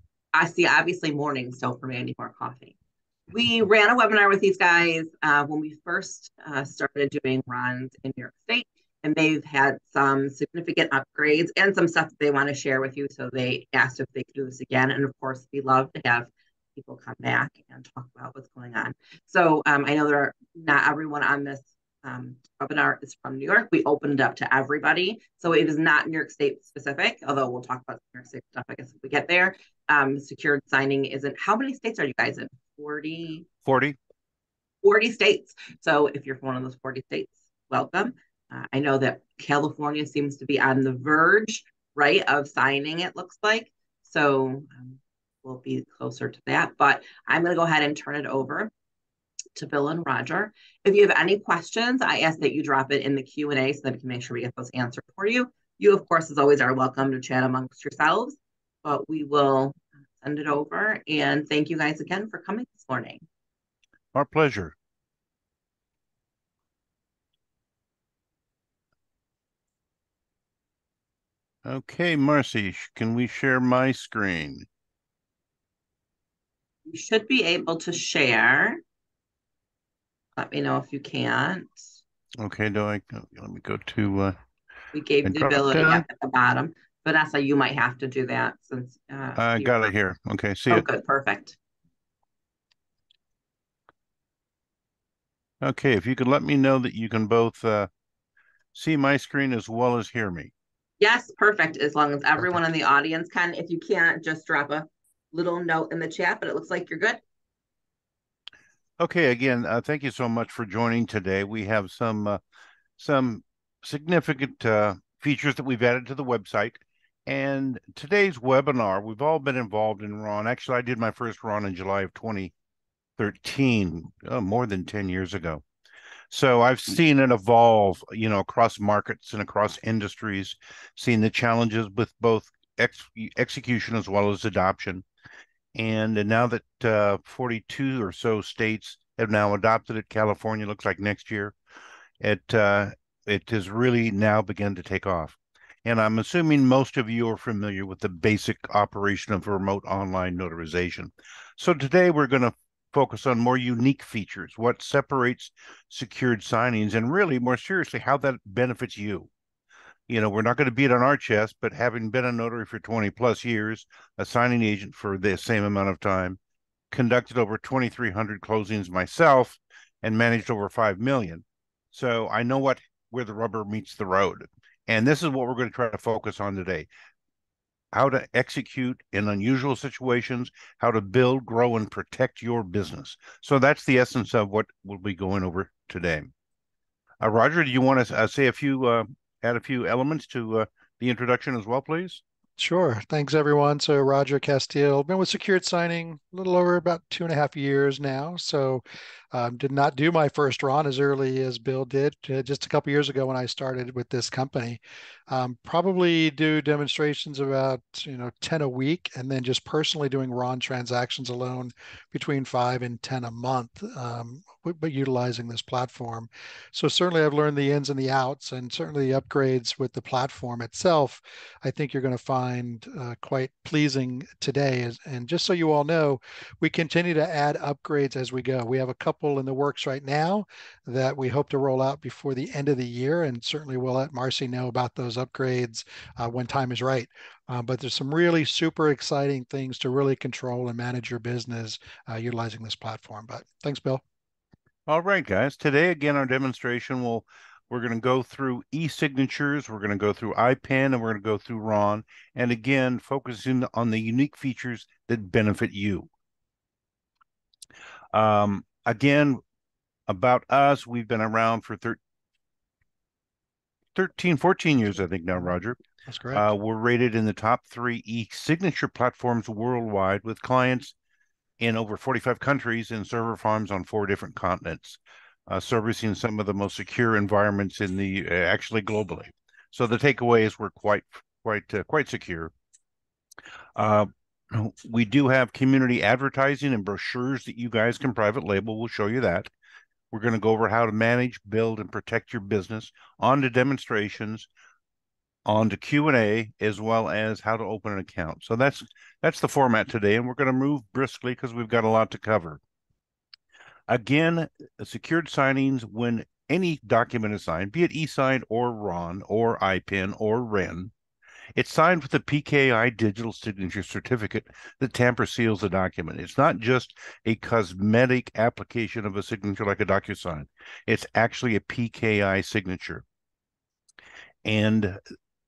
I see. Obviously, morning still for me. I need more coffee we ran a webinar with these guys uh, when we first uh, started doing RONs in New York State, and they've had some significant upgrades and some stuff that they want to share with you. So they asked if they could do this again, and of course, we love to have people come back and talk about what's going on. So um, I know there are not everyone on this um, webinar is from New York. We opened up to everybody, so it is not New York State specific. Although we'll talk about New York State stuff, I guess if we get there. Um, secured signing isn't. How many states are you guys in? 40 40 40 states. So if you're from one of those 40 states welcome. Uh, i know that california seems to be on the verge right of signing it looks like. So um, we'll be closer to that but i'm going to go ahead and turn it over to bill and roger. If you have any questions i ask that you drop it in the q&a so that we can make sure we get those answered for you. You of course as always are welcome to chat amongst yourselves but we will send it over. And thank you guys again for coming this morning. Our pleasure. Okay, Marcy, can we share my screen? You should be able to share. Let me know if you can't. Okay, do I? Let me go to. Uh, we gave the ability at the bottom. Vanessa, you might have to do that since. Uh, I got it here. Okay, see oh, it. good, perfect. Okay, if you could let me know that you can both uh, see my screen as well as hear me. Yes, perfect. As long as everyone perfect. in the audience can. If you can't, just drop a little note in the chat, but it looks like you're good. Okay, again, uh, thank you so much for joining today. We have some uh, some significant uh, features that we've added to the website. And today's webinar, we've all been involved in RON. Actually, I did my first RON in July of 2013, oh, more than 10 years ago. So I've seen it evolve, you know, across markets and across industries, seen the challenges with both ex execution as well as adoption. And now that uh, 42 or so states have now adopted it, California looks like next year, it uh, it has really now begun to take off. And I'm assuming most of you are familiar with the basic operation of remote online notarization. So today we're going to focus on more unique features, what separates secured signings, and really more seriously, how that benefits you. You know, we're not going to beat on our chest, but having been a notary for 20 plus years, a signing agent for the same amount of time, conducted over 2,300 closings myself, and managed over 5 million. So I know what where the rubber meets the road. And this is what we're going to try to focus on today how to execute in unusual situations, how to build, grow, and protect your business. So that's the essence of what we'll be going over today. Uh, Roger, do you want to uh, say a few, uh, add a few elements to uh, the introduction as well, please? Sure. Thanks, everyone. So, Roger Castile, been with Secured Signing a little over about two and a half years now. So, um, did not do my first RON as early as Bill did uh, just a couple years ago when I started with this company. Um, probably do demonstrations about you know 10 a week, and then just personally doing RON transactions alone between five and 10 a month, um, but utilizing this platform. So certainly I've learned the ins and the outs, and certainly the upgrades with the platform itself. I think you're going to find uh, quite pleasing today. And just so you all know, we continue to add upgrades as we go. We have a couple in the works right now that we hope to roll out before the end of the year. And certainly we'll let Marcy know about those upgrades uh, when time is right. Uh, but there's some really super exciting things to really control and manage your business uh, utilizing this platform. But thanks, Bill. All right, guys. Today, again, our demonstration will we're going to go through e-signatures, we're going to go through IPEN, and we're going to go through RON. And again, focusing on the unique features that benefit you. Um, again, about us, we've been around for 13, 14 years, I think now, Roger. That's correct. Uh, we're rated in the top three e-signature platforms worldwide with clients in over 45 countries and server farms on four different continents, uh, servicing some of the most secure environments in the uh, actually globally. So the takeaway is we're quite quite uh, quite secure. Uh, we do have community advertising and brochures that you guys can private label. We'll show you that. We're going to go over how to manage, build, and protect your business, on to demonstrations, on to Q&A, as well as how to open an account. So that's that's the format today, and we're going to move briskly because we've got a lot to cover. Again, secured signings when any document is signed, be it eSign or RON or IPEN or REN, it's signed with a PKI digital signature certificate that tamper seals the document. It's not just a cosmetic application of a signature like a DocuSign. It's actually a PKI signature. And